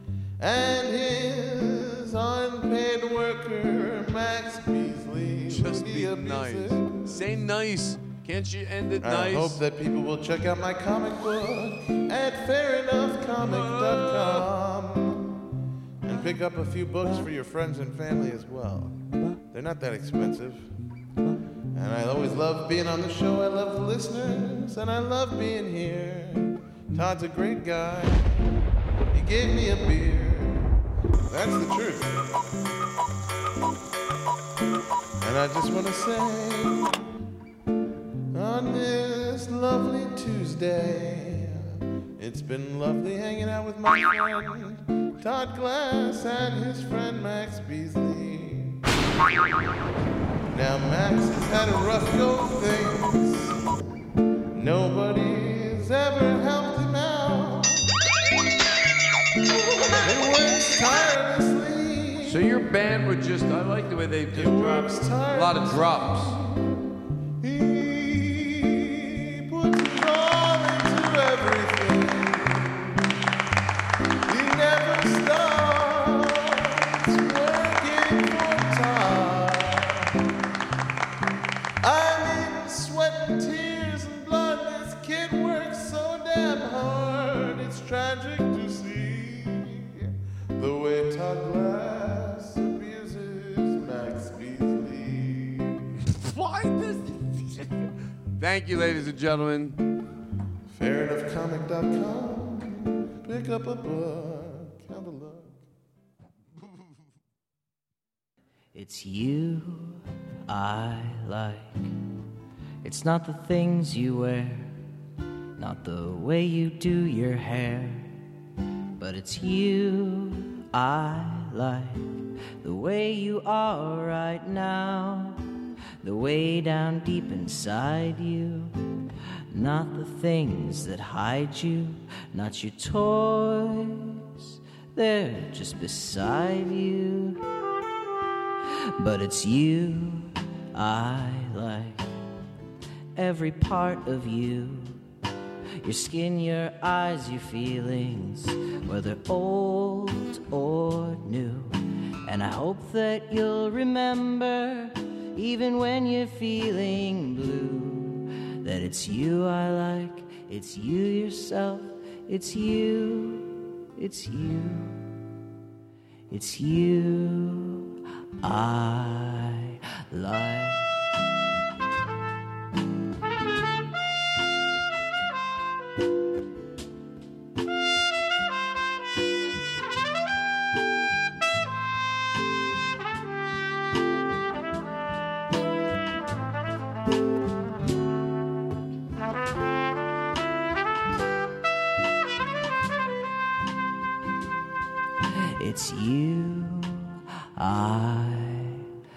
And his unpaid worker, Max Beasley. Just be nice. Say nice. Can't you end it I nice? hope that people will check out my comic book at fairenoughcomic.com and pick up a few books for your friends and family as well. They're not that expensive. And I always love being on the show. I love the listeners, and I love being here. Todd's a great guy. He gave me a beer. That's the truth. And I just want to say, on this lovely Tuesday. It's been lovely hanging out with my friend Todd Glass and his friend Max Beasley. Now, Max has had a rough go of things. Nobody's ever helped him out. He works tirelessly. So your band would just, I like the way they just drops, a lot of drops. I mean, sweat and tears and blood. This kid works so damn hard. It's tragic to see the way Todd Glass abuses Max Beasley. Why this? Thank you, ladies and gentlemen. Fairenoughcomic.com. Pick up a book. Have a look. It's you I like. It's not the things you wear, not the way you do your hair, but it's you I like. The way you are right now, the way down deep inside you, not the things that hide you, not your toys, they're just beside you. but it's you I like. Every part of you your skin, your eyes, your feelings, whether old or new. And I hope that you'll remember, even when you're feeling blue, that it's you I like, it's you yourself, it's you, it's you, it's you I like. It's you I